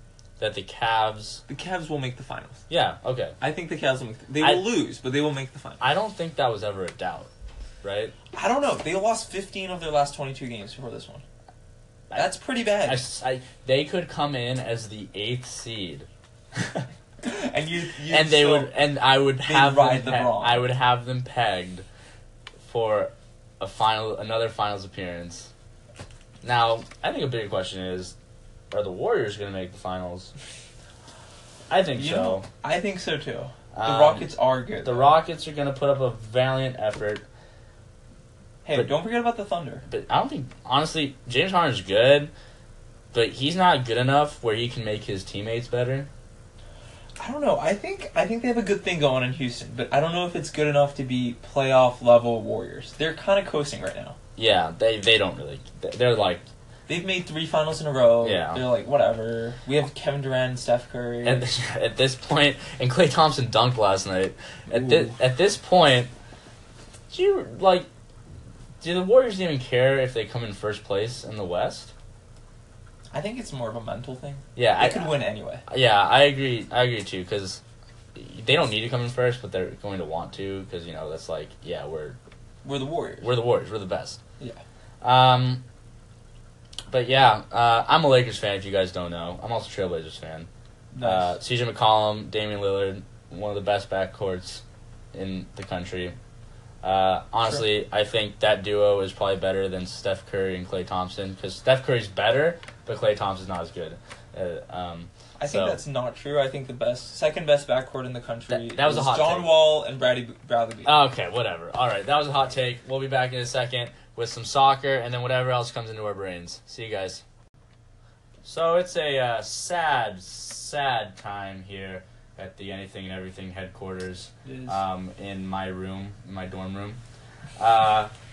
that the Cavs? The Cavs will make the finals. Yeah, okay. I think the Cavs will make. The, they will I- lose, but they will make the finals. I don't think that was ever a doubt, right? I don't know. They lost 15 of their last 22 games before this one. That's pretty I bad. s I they could come in as the eighth seed, and you, you and they still- would, and I would have ride the them. peg- wrong. I would have them pegged for a final, another finals appearance. Now, I think a bigger question is: Are the Warriors going to make the finals? I think You so. know, I think so too. The Um, Rockets are good. The Rockets are going to put up a valiant effort, Hey, but- don't forget about the Thunder. but I don't think honestly James Harden's good, but he's not good enough where he can make his teammates better. I don't know. I think I think they have a good thing going in Houston, but I don't know if it's good enough to be playoff level Warriors. They're kind of coasting right now. Yeah, they they don't really. they- They're like. They've made three finals in a row. Yeah. They're like whatever. We have Kevin Durant, Steph Curry. at this, at this point, and Clay Thompson dunked last night. At this, Ooh. at this point, do you like? Do the Warriors even care if they come in first place in the West? I think it's more of a mental thing. Yeah, I I could win anyway. Yeah, I agree. I agree too because they don't need to come in first, but they're going to want to because you know that's like yeah we're We're the Warriors. we're the Warriors, we're the best. Yeah. Um. But yeah, uh, I'm a Lakers fan. If you guys don't know, I'm also a Trailblazers fan. nice. Uh, CJ McCollum, Damian Lillard, one of the best backcourts in the country. Uh, honestly, I think that duo is probably better than Steph Curry and Clay Thompson because Steph Curry's better, but Clay Thompson's not as good. Uh, um, I think So- that's not true. I think the best, second best backcourt in the country. That- that was a is hot John take. Wall and Bradley Bradley Beal. okay, whatever. All right, that was a hot take. We'll be back in a second with some soccer and then whatever else comes into our brains. See you guys. So it's a uh, sad, sad time here at the Anything and Everything headquarters um, in my room, in my dorm room. Uh,